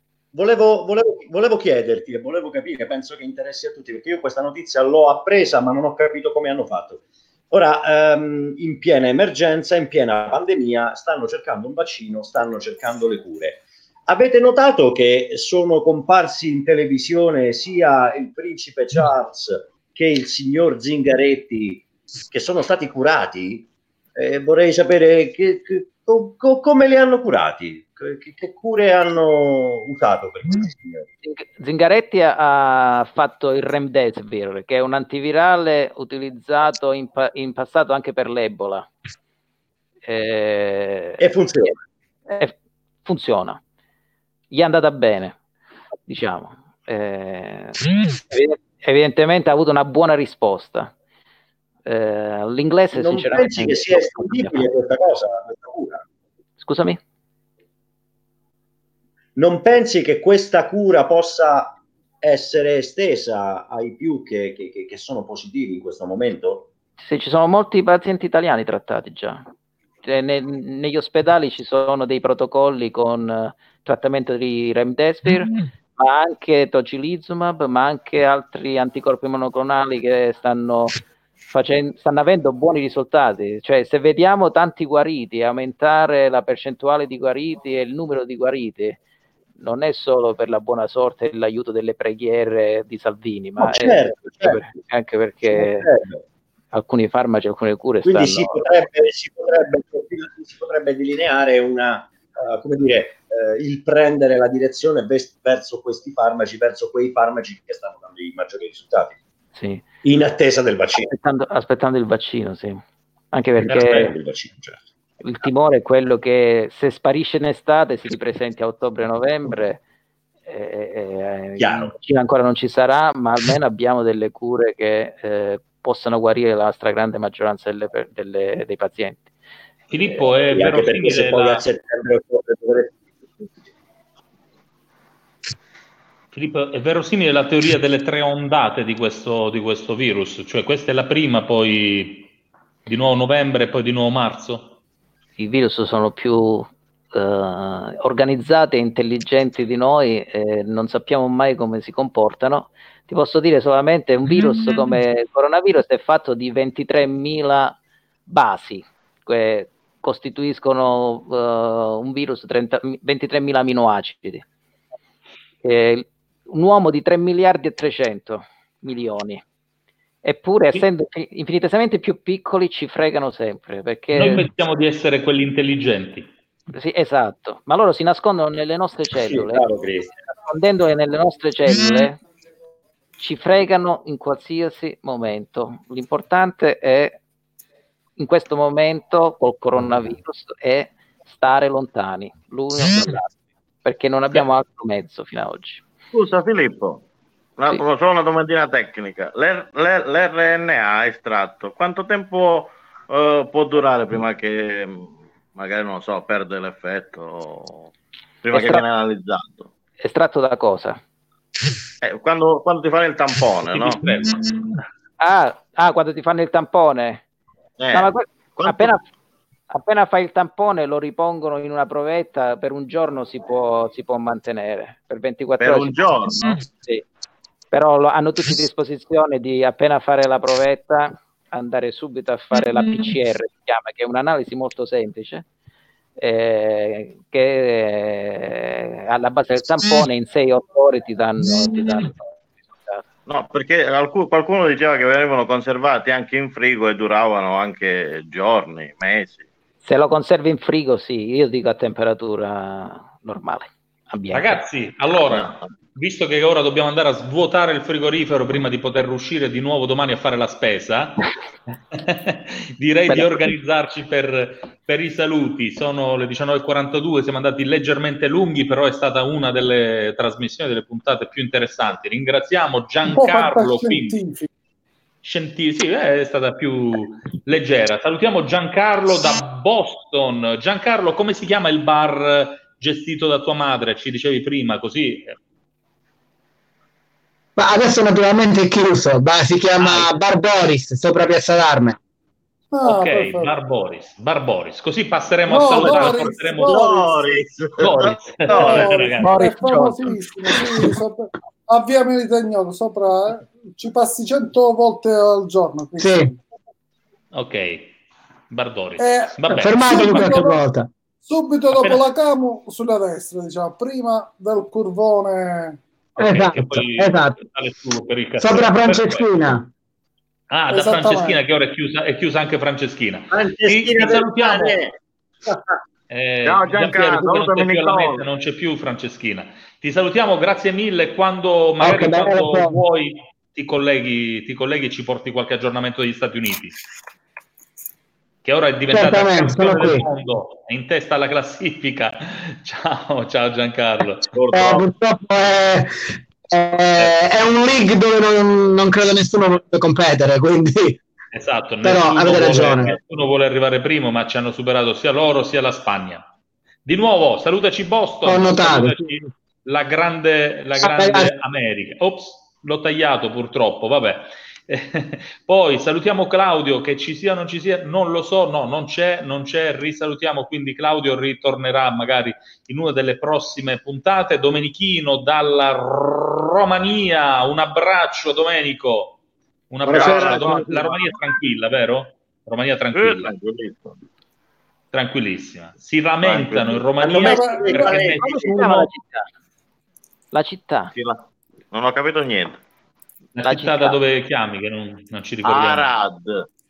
Volevo, volevo- volevo chiederti e volevo capire, penso che interessi a tutti, perché io questa notizia l'ho appresa, ma non ho capito come hanno fatto. Ora, ehm, in piena emergenza, in piena pandemia, stanno cercando un vaccino, stanno cercando le cure. Avete notato che sono comparsi in televisione sia il principe Charles che il signor Zingaretti, che sono stati curati? Eh, vorrei sapere che- che- co- co- come li hanno curati, che, che cure hanno usato per questi signori. Zingaretti ha fatto il Remdesivir, che è un antivirale utilizzato in, in passato anche per l'Ebola. Eh, E funziona. eh, funziona. Gli è andata bene, diciamo. Eh, evi- evidentemente ha avuto una buona risposta. Eh, l'inglese, Non sinceramente, pensi che sia estendibile questa cosa, questa cura? Scusami? Non pensi che questa cura possa essere estesa ai più che, che- che- sono positivi in questo momento? Sì, ci sono molti pazienti italiani trattati già. Cioè, ne- negli ospedali ci sono dei protocolli con eh, trattamento di Remdesivir, ma anche tocilizumab, ma anche altri anticorpi monoclonali che stanno, facen- stanno avendo buoni risultati. Cioè, se vediamo tanti guariti, aumentare la percentuale di guariti e il numero di guariti, non è solo per la buona sorte e l'aiuto delle preghiere di Salvini, ma No, certo, anche certo. anche perché Certo. alcuni farmaci, alcune cure Quindi stanno... si potrebbe, si potrebbe- si potrebbe delineare una, eh, come dire, eh, il prendere la direzione ves- verso questi farmaci, verso quei farmaci che stanno dando i maggiori risultati, Sì. in attesa del vaccino. Aspettando, aspettando il vaccino, sì. Anche perché vaccino, certo. Il timore è quello che se sparisce in estate si ripresenti a ottobre-novembre. eh, eh, in Cina ancora non ci sarà, ma almeno abbiamo delle cure che eh, possano guarire la stragrande maggioranza delle delle- dei pazienti. Filippo, è E anche perché se verosimile poi la- a settembre Filippo, è verosimile la teoria delle tre ondate di questo, di questo virus? Cioè questa è la prima, poi di nuovo novembre e poi di nuovo marzo? I virus sono più eh, organizzati e intelligenti di noi, e non sappiamo mai come si comportano. Ti posso dire solamente un virus come il coronavirus è fatto di 23.000 basi, che costituiscono eh, un virus 30 23.000 aminoacidi. Eh, un uomo di 3 miliardi e 300 milioni. Eppure, essendo infinitamente più piccoli, ci fregano sempre perché Noi pensiamo di essere quelli intelligenti. Sì, esatto, ma loro si nascondono nelle nostre cellule. Nascondendole nelle nostre cellule ci fregano in qualsiasi momento. L'importante è in questo momento col coronavirus è stare lontani l'uno dall'altro, perché non abbiamo altro mezzo fino ad oggi. Scusa Filippo, una, solo una domandina tecnica. L'R- l'R- L'RNA estratto, quanto tempo eh, può durare prima che magari non so, perde l'effetto prima Estra- che viene analizzato? Estratto da cosa? Eh, quando, quando ti fanno il tampone, no? Ah, ah, quando ti fanno il tampone. Eh, No, ma que- quanto- appena, appena fai il tampone lo ripongono in una provetta, per un giorno si può, si può mantenere. Per 24 Per ore. un si- giorno? Sì. Però lo- hanno tutti a disposizione di appena fare la provetta andare subito a fare la PCR, si chiama, che è un'analisi molto semplice, eh, che eh, alla base del tampone in 6-8 ore ti danno, ti danno No, perché alcu- qualcuno diceva che venivano conservati anche in frigo e duravano anche giorni, mesi. Se lo conservi in frigo, sì, io dico a temperatura normale, ambiente. Ragazzi, allora, visto che ora dobbiamo andare a svuotare il frigorifero prima di poter uscire di nuovo domani a fare la spesa, direi di organizzarci per, per i saluti. Sono le 19.42, siamo andati leggermente lunghi, però è stata una delle trasmissioni, delle puntate più interessanti. Ringraziamo po' Giancarlo fantascientifico. Scienti- sì, è stata più leggera. Salutiamo Giancarlo da Boston. Giancarlo, come si chiama il bar gestito da tua madre? Ci dicevi prima, così. Ma adesso naturalmente è chiuso, ma si Ah, chiama Bar Boris, sopra Piazza d'Arme. Ah, ok. Barboris, Barboris. Così passeremo No, a salutare. Boris, porteremo Boris. Boris. Ragazzi. è famosissimo, sì, sopra- a via Melitagnolo sopra eh, ci passi cento volte al giorno quindi- Sì, Ok, Barboris. Eh, Vabbè. fermatevi subito qualche dopo- volta. subito dopo Appena- la Camu sulla destra diciamo prima del curvone Ok, Esatto, che poi esatto. Sopra. Franceschina. Ah, da Esattamente. Franceschina, che ora è chiusa, è chiusa anche Franceschina. Franceschina Ti- salutiamo. Eh, Ciao, Giancarlo, non sei più alla non c'è più Franceschina. Ti salutiamo, grazie mille. Quando magari bello, quando bello. vuoi ti colleghi, ti colleghi e ci porti qualche aggiornamento degli Stati Uniti. Che ora è diventata campione del mondo, è in testa alla classifica. Ciao, ciao Giancarlo. Eh, purtroppo è, è- è un league dove non, non credo nessuno voglia competere, quindi Esatto, Però avete vuole- ragione. nessuno vuole arrivare primo, ma ci hanno superato sia loro sia la Spagna. Di nuovo, salutaci Boston, Ho notato. la grande, la grande. America. Ops, l'ho tagliato purtroppo, vabbè. Poi salutiamo Claudio, che ci sia o non ci sia, non lo so, no, non c'è, non c'è, risalutiamo, quindi Claudio ritornerà magari in una delle prossime puntate. Domenichino dalla Romania, un abbraccio Domenico. Un abbraccio, Buonasera. la, Dom- la Romania è tranquilla, vero? Romania Eh, tranquilla, tranquillissimo. tranquillissima. Si lamentano in Romania perché la città? La città. Sì, la- Non ho capito niente. La città da dove chiami, che non, non ci ricordiamo. Arad.